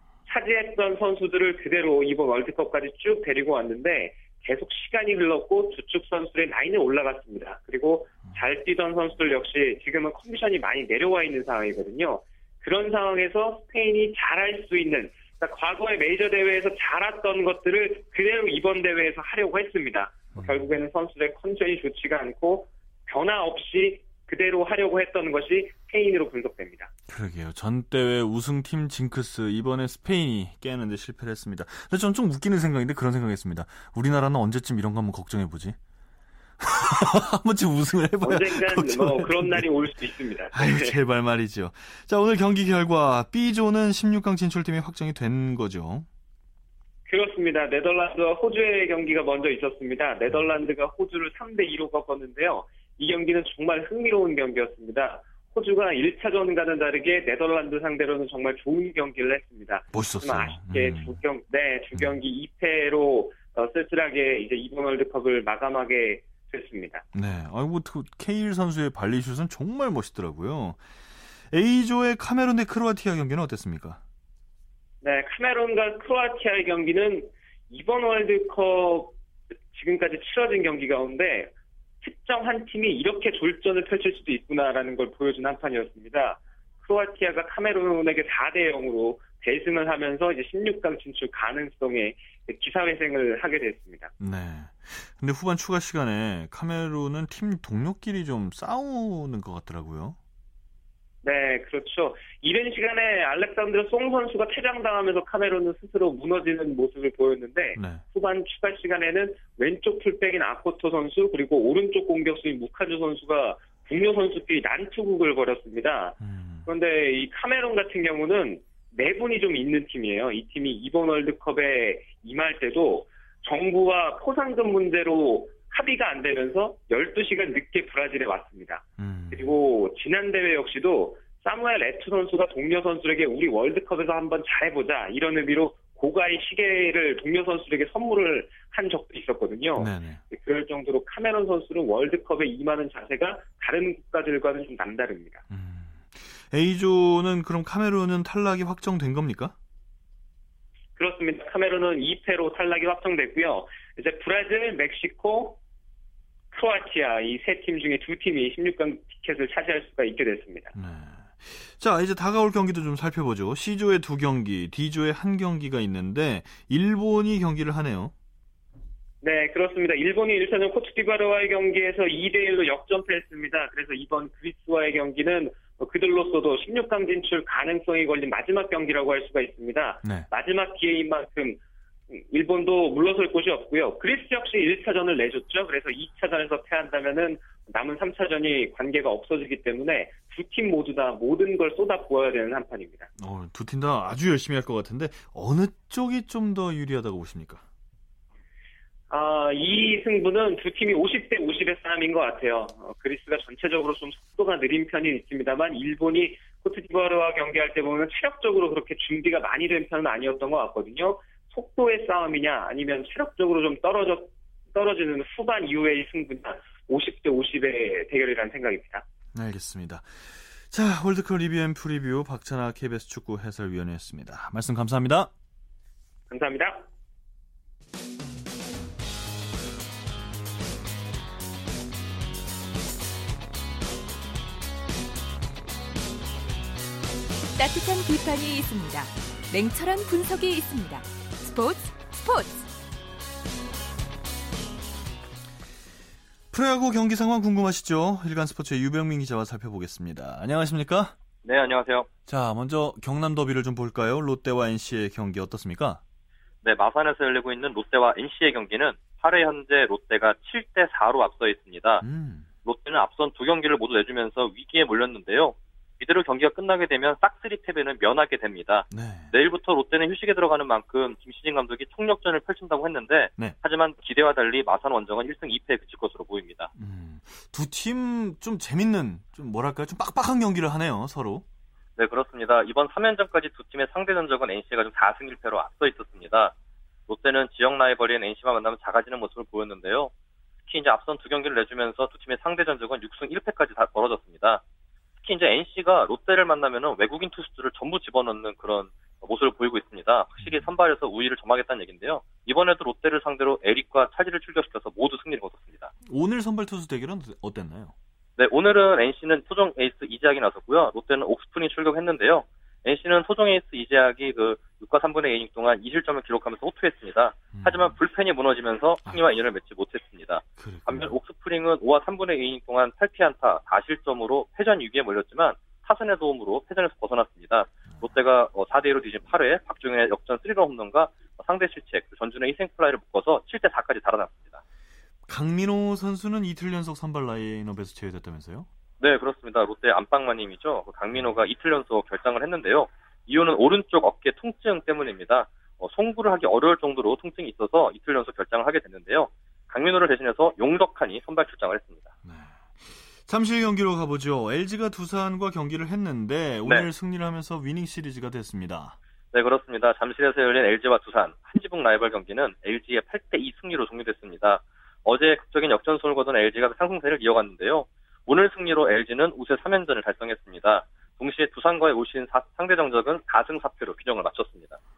차지했던 선수들을 그대로 이번 월드컵까지 쭉 데리고 왔는데 계속 시간이 흘렀고 주축 선수들의 라인이 올라갔습니다. 그리고 잘 뛰던 선수들 역시 지금은 컨디션이 많이 내려와 있는 상황이거든요. 그런 상황에서 스페인이 잘할 수 있는 그러니까 과거의 메이저 대회에서 잘했던 것들을 그대로 이번 대회에서 하려고 했습니다. 음. 결국에는 선수들의 컨디션이 좋지가 않고 변화 없이 그대로 하려고 했던 것이 스페인으로 분석됩니다. 그러게요. 전 대회 우승팀 징크스 이번에 스페인이 깨는데 실패를 했습니다. 근데 저는 좀 웃기는 생각인데 그런 생각했습니다. 우리나라는 언제쯤 이런 거 한번 걱정해 보지? 한 번쯤 우승을 해봐야 언젠간 뭐 그런 날이 올 수도 있습니다. 아유 제발 말이죠. 자 오늘 경기 결과 B조는 16강 진출팀이 확정이 된 거죠. 그렇습니다. 네덜란드와 호주의 경기가 먼저 있었습니다. 네덜란드가 호주를 3대 2로 꺾었는데요. 이 경기는 정말 흥미로운 경기였습니다. 호주가 1차전과는 다르게 네덜란드 상대로는 정말 좋은 경기를 했습니다. 멋있었어요. 아쉽게 음. 주경, 네, 주경기 음. 2패로 어, 쓸쓸하게 이제 이번 월드컵을 마감하게 됐습니다. 네, 아이고 그 케일 선수의 발리슛은 정말 멋있더라고요. A조의 카메룬 대 크로아티아 경기는 어땠습니까? 네, 카메룬과 크로아티아의 경기는 이번 월드컵 지금까지 치러진 경기 가운데 특정 한 팀이 이렇게 졸전을 펼칠 수도 있구나라는 걸 보여준 한 판이었습니다. 크로아티아가 카메룬에게 4대 0으로 대승을 하면서 이제 16강 진출 가능성에 기사회생을 하게 됐습니다. 네. 근데 후반 추가 시간에 카메룬은 팀 동료끼리 좀 싸우는 것 같더라고요. 네, 그렇죠. 이른 시간에 알렉산드르 송 선수가 퇴장당하면서 카메론은 스스로 무너지는 모습을 보였는데 네. 후반 추가 시간에는 왼쪽 풀백인 아코토 선수 그리고 오른쪽 공격수인 무카주 선수가 북녀 선수끼리 난투극을 벌였습니다. 음. 그런데 이 카메론 같은 경우는 내분이 좀 있는 팀이에요. 이 팀이 이번 월드컵에 임할 때도 정부와 포상금 문제로 합의가 안 되면서 12시간 늦게 브라질에 왔습니다. 음. 그리고 지난 대회 역시도 사무엘 에투 선수가 동료 선수에게 우리 월드컵에서 한번 잘해보자 이런 의미로 고가의 시계를 동료 선수들에게 선물을 한 적도 있었거든요. 네네. 그럴 정도로 카메론 선수는 월드컵에 임하는 자세가 다른 국가들과는 좀 남다릅니다. 음. A조는 그럼 카메룬은 탈락이 확정된 겁니까? 그렇습니다. 카메룬은 2패로 탈락이 확정됐고요. 이제 브라질, 멕시코, 크로아티아 이 세 팀 중에 두 팀이 16강 티켓을 차지할 수가 있게 됐습니다. 네. 자, 이제 다가올 경기도 좀 살펴보죠. C조의 두 경기, D조의 한 경기가 있는데 일본이 경기를 하네요. 네, 그렇습니다. 일본이 1차전 코트디바르와의 경기에서 2대 1로 역전패했습니다. 그래서 이번 그리스와의 경기는 그들로서도 16강 진출 가능성이 걸린 마지막 경기라고 할 수가 있습니다. 네. 마지막 기회인 만큼 일본도 물러설 곳이 없고요. 그리스 역시 1차전을 내줬죠. 그래서 2차전에서 패한다면은 남은 3차전이 관계가 없어지기 때문에 두 팀 모두 다 모든 걸 쏟아 부어야 되는 한판입니다. 어, 두 팀 다 아주 열심히 할 것 같은데 어느 쪽이 좀 더 유리하다고 보십니까? 아, 이 승부는 두 팀이 50대 50의 싸움인 것 같아요. 어, 그리스가 전체적으로 좀 속도가 느린 편이 있습니다만 일본이 코트디부아르와 경기할 때 보면 체력적으로 그렇게 준비가 많이 된 편은 아니었던 것 같거든요. 속도의 싸움이냐 아니면 체력적으로 좀 떨어져 떨어지는 후반 이후의 승부냐 50대 50의 대결이라는 생각입니다. 알겠습니다. 자, 월드컵 리뷰 앤 프리뷰 박찬아 KBS 축구 해설위원이었습니다. 말씀 감사합니다. 감사합니다. 따뜻한 비판이 있습니다. 냉철한 분석이 있습니다. 스포츠 스포츠 프로야구 경기 상황 궁금하시죠? 일간 스포츠의 유병민 기자와 살펴보겠습니다. 안녕하십니까? 네, 안녕하세요. 자, 먼저 경남 더비를 좀 볼까요? 롯데와 NC의 경기 어떻습니까? 네, 마산에서 열리고 있는 롯데와 NC의 경기는 8회 현재 롯데가 7대 4로 앞서 있습니다. 음, 롯데는 앞선 두 경기를 모두 내주면서 위기에 몰렸는데요. 이대로 경기가 끝나게 되면 싹쓸이 패배는 면하게 됩니다. 네. 내일부터 롯데는 휴식에 들어가는 만큼 김시진 감독이 총력전을 펼친다고 했는데 네. 하지만 기대와 달리 마산 원정은 1승 2패에 그칠 것으로 보입니다. 음, 두팀 좀 재밌는, 좀 뭐랄까요? 좀 빡빡한 경기를 하네요, 서로. 네, 그렇습니다. 이번 3연전까지 두 팀의 상대 전적은 NC가 좀 4승 1패로 앞서 있었습니다. 롯데는 지역 라이벌인 NC와 만나면 작아지는 모습을 보였는데요. 특히 이제 앞선 두 경기를 내주면서 두 팀의 상대 전적은 6승 1패까지 다 벌어졌습니다. 특히 이제 NC가 롯데를 만나면은 외국인 투수들을 전부 집어넣는 그런 모습을 보이고 있습니다. 확실히 선발에서 우위를 점하겠다는 얘기인데요. 이번에도 롯데를 상대로 에릭과 차지를 출격시켜서 모두 승리를 거뒀습니다. 오늘 선발 투수 대결은 어땠나요? 네, 오늘은 NC는 토종 에이스 이재학이 나섰고요. 롯데는 옥스푼이 출격했는데요. NC는 토종 에이스 이재학이 그 6과 3분의 2이닝 동안 2실점을 기록하면서 호투했습니다. 음, 하지만 불펜이 무너지면서 승리와 인연을 맺지 못했습니다. 그랬군요. 반면 옥스프링은 5와 3분의 2이닝 동안 8피안타 4실점으로 패전 위기에 몰렸지만 타선의 도움으로 패전에서 벗어났습니다. 롯데가 4대1로 뒤진 8회 박종현의 역전 3런 홈런과 상대 실책, 전준의 희생플라이를 묶어서 7대4까지 달아났습니다. 강민호 선수는 이틀 연속 선발 라인업에서 제외됐다면서요? 네, 그렇습니다. 롯데 안방마님이죠. 강민호가 이틀 연속 결장을 했는데요. 이유는 오른쪽 어깨 통증 때문입니다. 어, 송구를 하기 어려울 정도로 통증이 있어서 이틀 연속 결장을 하게 됐는데요. 강민호를 대신해서 용덕한이 선발 출장을 했습니다. 네. 잠실 경기로 가보죠. LG가 두산과 경기를 했는데 오늘 네. 승리를 하면서 위닝 시리즈가 됐습니다. 네, 그렇습니다. 잠실에서 열린 LG와 두산, 한지붕 라이벌 경기는 LG의 8대2 승리로 종료됐습니다. 어제 극적인 역전승을 거둔 LG가 상승세를 이어갔는데요. 오늘 승리로 LG는 우세 3연전을 달성했습니다. 동시에 두산과의 올 시즌 사- 상대 정적은 4승 4패로 규정을 마쳤습니다.